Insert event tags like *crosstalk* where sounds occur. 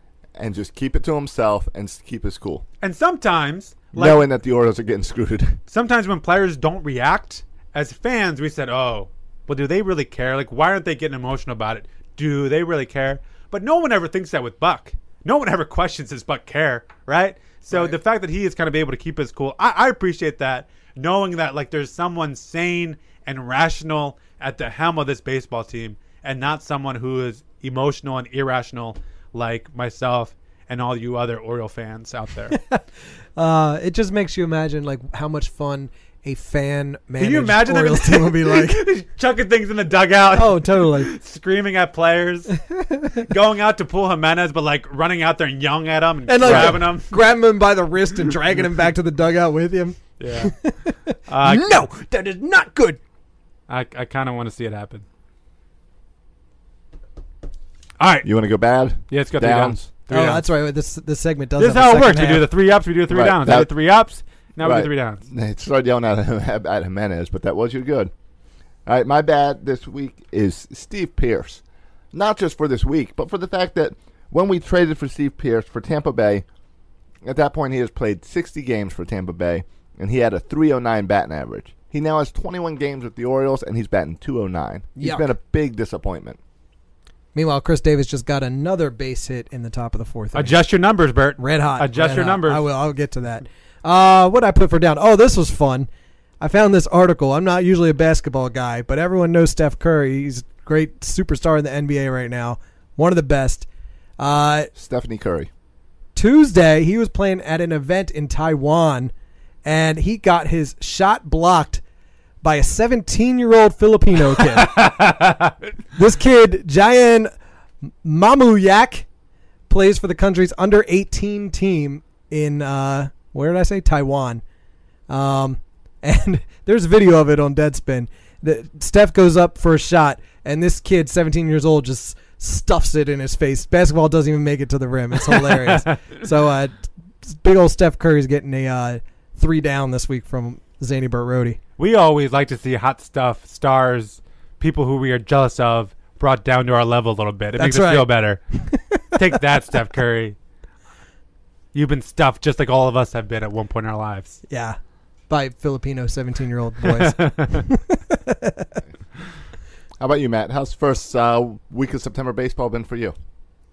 and just keep it to himself and s- keep his cool, And sometimes, like, knowing that the Orioles are getting screwed. *laughs* sometimes when players don't react as fans we said oh well do they really care like why aren't they getting emotional about it do they really care but no one ever thinks that with buck no one ever *laughs* questions his buck care right so the fact that he is kind of able to keep his cool I, I appreciate that knowing that like there's someone sane and rational at the helm of this baseball team and not someone who is emotional and irrational like myself and all you other Oriole fans out there. *laughs* Uh, it just makes you imagine like how much fun a fan Can you managed imagine them Orioles team would be like. *laughs* *laughs* chucking things in the dugout? Oh, totally. screaming at *laughs* players, going out to pull Jimenez, but like running out there and yelling at him and, And like grabbing *laughs* him. grabbing him by the wrist and dragging him back to the dugout with him. *laughs* Yeah, uh, No, that is not good. I I kind of want to see it happen. All right, You want to go bad? yeah, let's go three Downs. downs. Three oh, downs. that's right. This this segment does. this is have a how it second works. We do half. the three ups, we do the three Right, downs. that- I did three ups. Now we Right. do three downs. They started yelling at, *laughs* at Jimenez, but that was your good. All right, my bad this week is Steve Pierce. Not just for this week, but for the fact that when we traded for Steve Pierce for Tampa Bay, at that point he has played 60 games for Tampa Bay, and he had a 309 batting average. He now has 21 games with the Orioles, and he's batting 209. He's Yuck. been a big disappointment. Meanwhile, Chris Davis just got another base hit in the top of the fourth. inning. Adjust your numbers, Bert. Red hot. Adjust red your hot. numbers. I will. I'll get to that. Uh, what I put for down. Oh, this was fun. I found this article. I'm not usually a basketball guy, but everyone knows Steph Curry. He's a great superstar in the NBA right now. One of the best. Uh, Stephanie Curry. Tuesday, he was playing at an event in Taiwan, and he got his shot blocked by a 17 year old Filipino kid. this kid, Jayan Mamuyak, plays for the country's under 18 team in, uh, where did I say? Taiwan. Um, *laughs* and there's a video of it on Deadspin. That Steph goes up for a shot, and this kid, 17 years old, just stuffs it in his face. Basketball doesn't even make it to the rim. It's hilarious. so, uh, big old Steph Curry's getting a uh, three down this week from Zany Burt Rhodey. we always like to see hot stuff, stars, people who we are jealous of brought down to our level a little bit. It makes That's us feel right. *laughs* better. Take that, Steph Curry. You've been stuffed just like all of us have been at one point in our lives. Yeah, by Filipino 17 year old boys. How about you, Matt? How's the first uh, week of September baseball been for you?